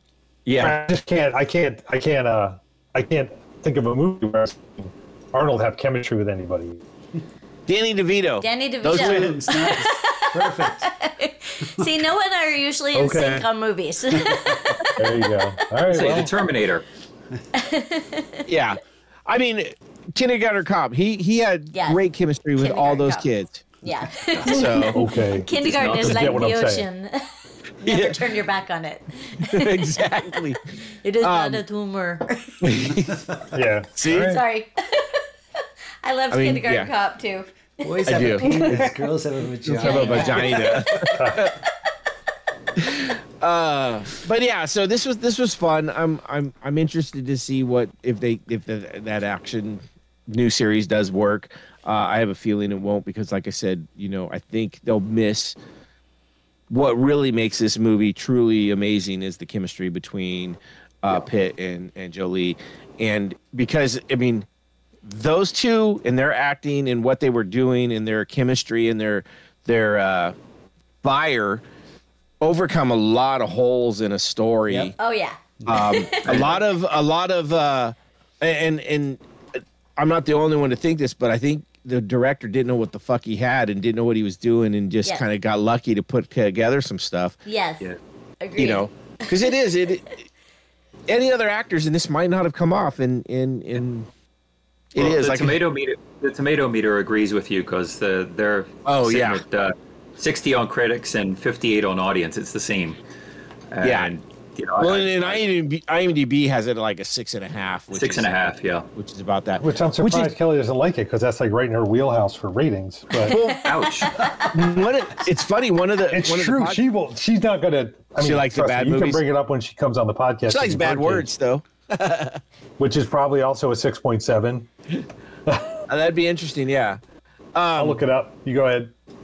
Yeah. I just can't. I can't. I can't. Uh, I can't think of a movie where I've seen Arnold have chemistry with anybody. Danny DeVito. Danny DeVito. were- It's nice. Perfect. See, Noah and I are usually in Okay. sync on movies. There you go. All right. Say well, the Terminator. yeah. I mean, Kindergarten Cop. He he had Yes. great chemistry with all those Cop. kids. yeah. So okay. Kindergarten is like the I'm ocean. Never Yeah. turn your back on it. exactly. It is Um, not a tumor. Yeah. See? All right. Sorry. I love I mean, Kindergarten yeah. Cop too. Boys I have do. a penis, girls have a vagina. Have a vagina. uh, but yeah, so this was this was fun. I'm I'm I'm interested to see what if they if the, that action new series does work. Uh, I have a feeling it won't because, like I said, you know, I think they'll miss what really makes this movie truly amazing is the chemistry between uh, Pitt and and Jolie, and because I mean those two and their acting and what they were doing and their chemistry and their their uh, fire overcome a lot of holes in a story. Yep. Oh yeah. Um, a lot of a lot of uh, and and I'm not the only one to think this, but I think the director didn't know what the fuck he had and didn't know what he was doing and just Yes. kind of got lucky to put together some stuff. Yes. Yeah. Agreed. You know, because it is it. Any other actors and this might not have come off in in in. It Well, is the like tomato meter. The tomato meter agrees with you because the they're Oh, yeah. at, uh, sixty on critics and fifty eight on audience. It's the same. And, Yeah. You know, well, I- and I- IMDb, IMDb has it like a six and a half. Which six is, and a half. Yeah. which is about that. Which I'm Which surprised is- Kelly doesn't like it because that's like right in her wheelhouse for ratings. But Ouch. One of- it's funny. One of the it's one of the true. pod- she will. She's not gonna. I She mean, likes the bad me, You can bring it up when she comes on the podcast. she likes bad Birdcage, words though. which is probably also a six point seven. Uh, that'd be interesting. Yeah. I'll look it up. You go ahead.